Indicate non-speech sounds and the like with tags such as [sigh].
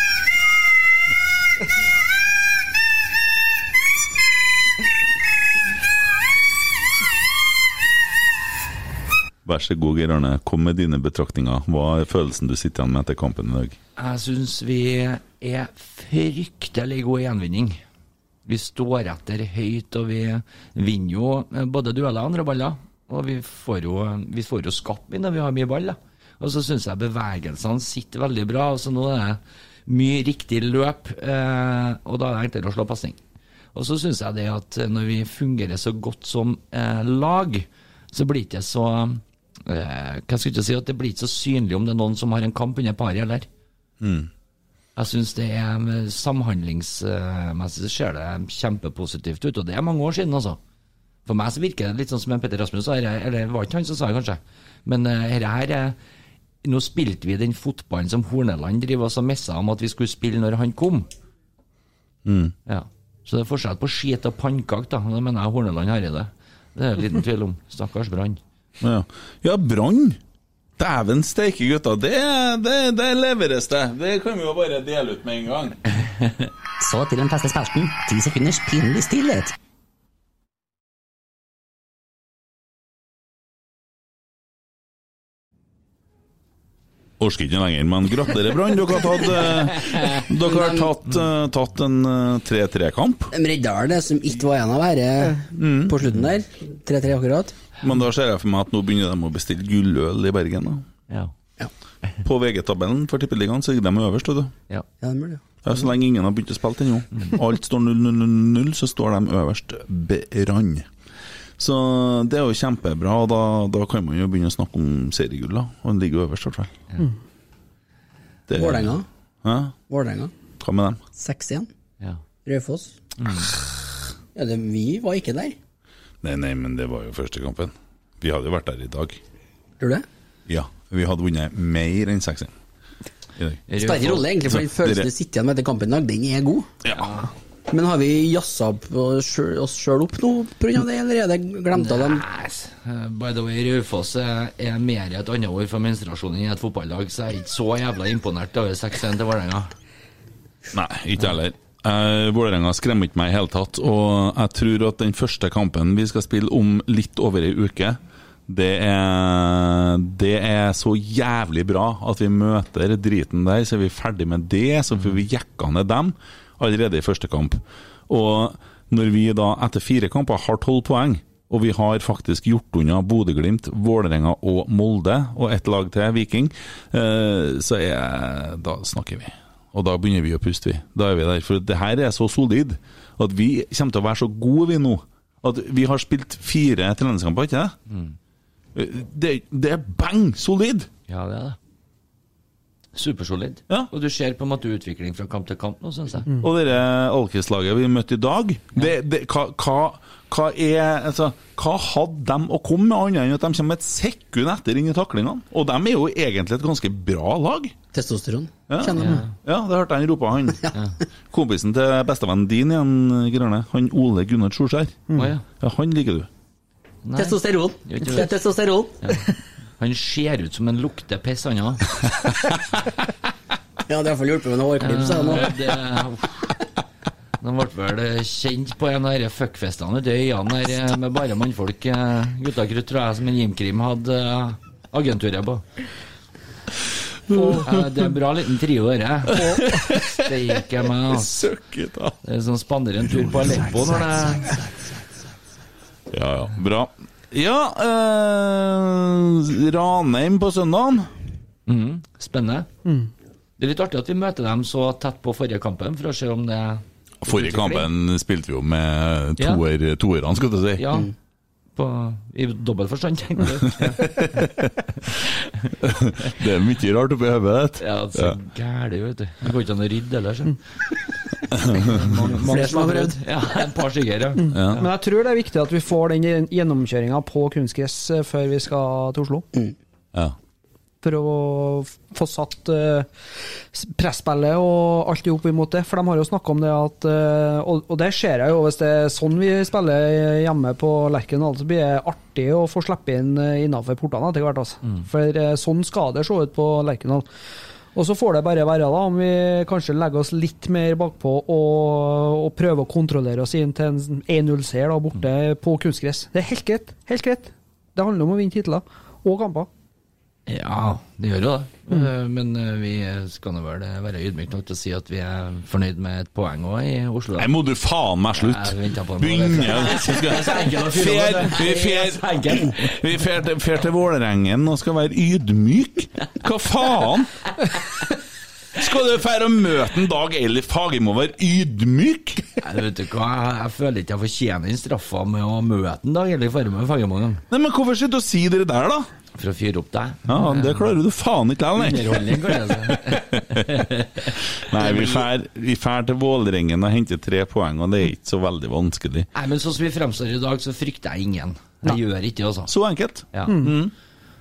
Vær så god, Geir Arne. Kom med dine betraktninger. Hva er følelsen du sitter igjen med etter kampen i dag? Jeg syns vi er fryktelig gode i gjenvinning. Vi står etter høyt, og vi vinner jo eh, både dueller og andre baller. Og vi får jo, vi får jo skapt mye når vi har mye ball. Da. Og så syns jeg bevegelsene sitter veldig bra. Og så nå er det mye riktig løp, eh, og da er det enklere å slå pasning. Og så syns jeg det at når vi fungerer så godt som eh, lag, så blir det ikke så eh, Hva skal jeg ikke si, at det blir ikke så synlig om det er noen som har en kamp under paret, eller? Jeg syns det er eh, samhandlingsmessig så ser det kjempepositivt ut, og det er mange år siden, altså. For meg så virker det litt sånn som en Petter Rasmus, sa her, eller var ikke han som sa det, kanskje. Men eh, dette her er Nå spilte vi den fotballen som Horneland driver oss og messa om at vi skulle spille når han kom. Ja. Så det er forskjell på skit og pannekake, da. Det mener jeg Horneland har i det. Det er det liten tvil om. Stakkars Brann. Ja, ja Brann! Dæven steike, gutta. Det, det, det leveres, det. Det kan vi jo bare dele ut med en gang. Så til den faste spalten. Ti sekunders pinlig stillhet. Orker ikke lenger, men gratulerer, Brann. Dere har tatt, eh, dere har tatt, eh, tatt en eh, 3-3-kamp. De Reddal, det som ikke var en av ære på slutten der. 3-3 akkurat. Men da ser jeg for meg at nå begynner de å bestille gulløl i Bergen. da Ja. På VG-tabellen for Tippeligaen så ligger de øverst. vet Du. ja. Ja, det mulig. Ja, så lenge ingen har begynt å spille ennå. Alt står 0-0-0, så står de øverst. Brann. Så det er jo kjempebra, og da, da kan man jo begynne å snakke om seriegull. da Og den ligger jo øverst, i hvert fall. Det- Vålerenga. Hæ? Vålerenga. Hva med dem? 6-1. ja. Raufoss. Ja, det, vi var ikke der. Nei, nei, men det var jo første kampen. Vi hadde jo vært der i dag. Tror du det? Ja, vi hadde vunnet mer enn 6-1 i dag. Sperre rolle, egentlig, for den Så, dere- følelsen du sitter igjen med etter kampen i dag, den er god. Ja. Men har vi jazza opp oss sjøl- oss sjøl opp nå pga. det, eller er det glemt av dem? Yes. Uh, By the way, Raufoss er er mer et annet ord for menstruasjon enn et fotballag, så jeg er ikke så jævla imponert over 6-1 til Vålerenga. Nei, ikke heller. Eh, Vålerenga skremmer ikke meg i hele tatt. Og jeg tror at den første kampen vi skal spille om litt over ei uke, det er, det er så jævlig bra at vi møter driten der, så er vi ferdig med det. Så får vi jekka ned dem allerede i første kamp. Og når vi da etter fire kamper har tolv poeng, og vi har faktisk gjort unna Bodø-Glimt, Vålerenga og Molde, og ett lag til, Viking, eh, så er Da snakker vi. Og da begynner vi å puste, vi. Da er vi der. For det her er så solid at vi kommer til å være så gode, vi nå. At vi har spilt fire treningskamper, ikke det? Det, det er bang solid! Ja, det er det. Supersolid. Ja. Mm. Og du ser på en måte utvikling fra kamp til kamp nå, syns jeg. Og det Alkis-laget vi møtte i dag, det, det, hva, hva, hva er altså, Hva hadde de å komme med, annet enn at de kommer et sekund etter inn i taklingene? Og de er jo egentlig et ganske bra lag. Testosteron. Ja. Kjenner de det? Ja, det hørte jeg han ropa, han. Kompisen til bestevennen din igjen, Grønne, han Ole Gunnar Solskjær. Å, ja. Ja, han liker du. Nei. Testosteron. Jo, ikke Det er testosteron. Han ser ut som en lukter piss, han òg. Ja, det har i hvert fall hjulpet med noen hårklipp, sa jeg nå. Det, uff. De ble vel eh, kjent på en av disse fuckfestene ute i øyene der eh, med bare mannfolk. eh, Gutta krutt, tror jeg, som en Jimkrim hadde eh, agenturet på. Eh, Det er en bra liten trio, dette. Steike meg, ass. Søkket, da. Det er sånn spanderer en tur på Aleppo når det Ja, ja. Bra. Ja, eh, Ranheim på søndagen. mm, Spennende. Det er litt artig at vi møter dem så tett på forrige kampen, for å se om det Forrige kampen spilte vi jo med toer, toerne, skal du si. Ja. På, I dobbel forstand, tenker jeg. Det er mye rart oppi hodet ditt. Ja, det er så gæli, vet du. Det går ikke an å rydde ellers. ja. Mange, Flere som har prøvd. Ja, [laughs] et par stykker, ja. Mm. Men jeg tror det er viktig at vi får den gjennomkjøringa på kunstgress eh, før vi skal til Oslo. Ja. For å f- få satt eh, s- presspillet og alt i hop imot det. For de har jo snakka om det at eh, Og, og det ser jeg jo, hvis det er sånn vi spiller hjemme på Lerkendal, så blir det artig å få slippe inn eh, innafor portene etter hvert. Altså. For eh, sånn skal det se ut på Lerkendal. Og så får det bare være da, om vi kanskje legger oss litt mer bakpå og, og prøver å kontrollere oss inn til en 1-0-seier da, borte på kunstgress. Det er helt greit. Helt greit. Det handler om å vinne titler og kamper. Ja, det gjør jo det. Mm. Eh, Men eh, vi skal nå vel eh, være ydmyke nok til å si at vi er fornøyd med et poeng òg i Oslo. da. Nei, må du faen meg slutte! Jeg venter på en Begynner måte. Det er så enkelt å fyre Fer- opp, det. vi fer- Det er så enkelt. Vi fer til- fer til Vålerengen og skal være ydmyk? Hva faen? Skal du fære og møte en Dag Eilif Fagermo og være ydmyk? Nei, vet du hva, jeg, jeg føler ikke jeg fortjener den straffa med å møte en dag, eller forme Fagermoen. Nei, men Hvorfor sitter du og sier det der, da? For å fyre opp deg. Ja, Det klarer du faen ikke likevel, nei. Underholdning, kanskje. Nei, vi fær, vi fær til Vålerengen og henter tre poeng, og det er ikke så veldig vanskelig. Nei, men sånn som vi fremstår i dag, så frykter jeg ingen. Jeg gjør ikke det, altså. Så enkelt. Ja. Mm.